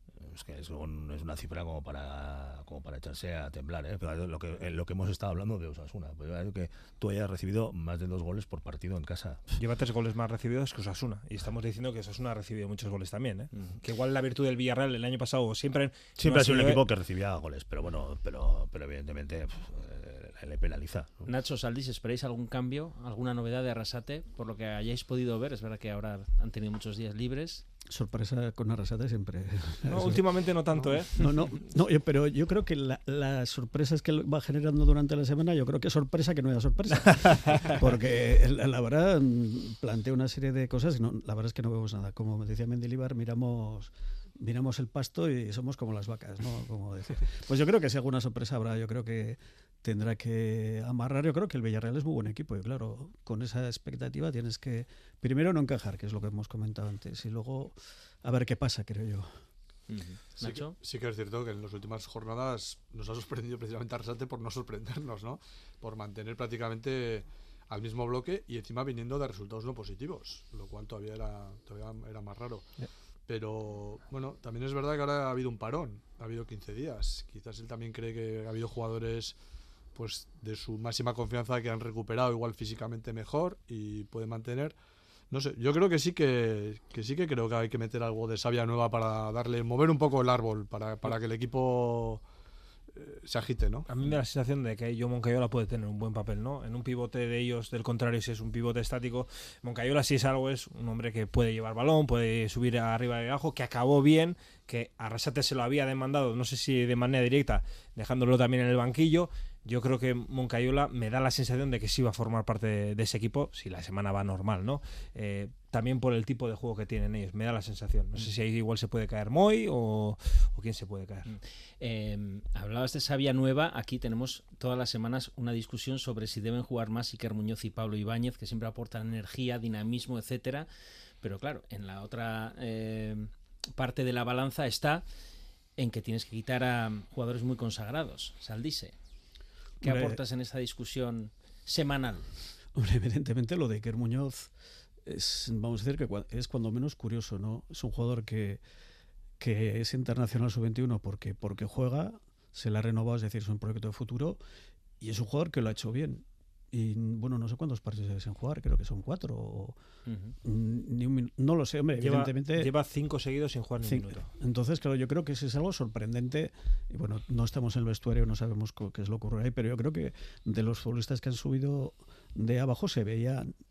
Es que es, una cifra como para como para echarse a temblar ¿eh? lo que lo que hemos estado hablando de Osasuna pues, que tú hayas recibido más de dos goles por partido en casa lleva tres goles más recibidos que Osasuna y estamos diciendo que Osasuna ha recibido muchos goles también ¿eh? que igual la virtud del Villarreal el año pasado siempre siempre ha sido un equipo que recibía goles pero bueno pero pero evidentemente eh, le penaliza. Nacho Saldís, ¿esperáis algún cambio, alguna novedad de Arrasate? Por lo que hayáis podido ver, es verdad que ahora han tenido muchos días libres. Sorpresa con Arrasate siempre. No, últimamente no tanto, ¿eh? No, no, no, pero yo creo que la, las sorpresas que va generando durante la semana, yo creo que es sorpresa que no haya sorpresa. Porque la, verdad plantea una serie de cosas y no, la verdad es que no vemos nada. Como decía Mendilibar, miramos miramos el pasto y somos como las vacas, ¿no? Como decir. Pues yo creo que si alguna sorpresa habrá, yo creo que tendrá que amarrar. Yo creo que el Villarreal es muy buen equipo y claro, con esa expectativa tienes que primero no encajar, que es lo que hemos comentado antes, y luego a ver qué pasa, creo yo. Sí, Nacho. que, sí que es cierto que en las últimas jornadas nos ha sorprendido precisamente Arrasate por no sorprendernos, ¿no? Por mantener prácticamente al mismo bloque y encima viniendo de resultados no positivos, lo cual todavía era, todavía era más raro. Pero bueno, también es verdad que ahora ha habido un parón, ha habido 15 días. Quizás él también cree que ha habido jugadores pues de su máxima confianza que han recuperado igual físicamente mejor y puede mantener. No sé, yo creo que sí que, que sí que creo que hay que meter algo de savia nueva para darle, mover un poco el árbol, para, para que el equipo eh, se agite, ¿no? A mí me da la sensación de que yo Moncayola puede tener un buen papel, ¿no? En un pivote de ellos, del contrario, si es un pivote estático, Moncayola si es algo, es un hombre que puede llevar balón, puede subir arriba y abajo, que acabó bien, que Arrasate se lo había demandado, no sé si de manera directa, dejándolo también en el banquillo. Yo creo que Moncayola me da la sensación de que sí va a formar parte de, de ese equipo, si la semana va normal, ¿no? Eh, también por el tipo de juego que tienen ellos, me da la sensación. No sé si ahí igual se puede caer Moy o, o quién se puede caer. Eh, hablabas de Sabia Nueva, aquí tenemos todas las semanas una discusión sobre si deben jugar más Iker Muñoz y Pablo Ibáñez, que siempre aportan energía, dinamismo, etcétera. Pero claro, en la otra eh, parte de la balanza está en que tienes que quitar a jugadores muy consagrados. Saldise, ¿qué Hombre, aportas en esta discusión semanal? Hombre, evidentemente lo de Iker Muñoz es, vamos a decir que es cuando menos curioso, ¿no? Es un jugador que, que es internacional sub-21 porque, porque juega, se le ha renovado, es decir, es un proyecto de futuro y es un jugador que lo ha hecho bien. Y bueno, no sé cuántos partidos en jugar, creo que son cuatro. o- ni un minu- no lo sé, hombre, Lleva, evidentemente. lleva cinco seguidos sin jugar ni un Cin- minuto. Entonces, claro, yo creo que eso es algo sorprendente. Y bueno, no estamos en el vestuario, no sabemos qué es lo que ocurre ahí, pero yo creo que de los futbolistas que han subido de abajo se veían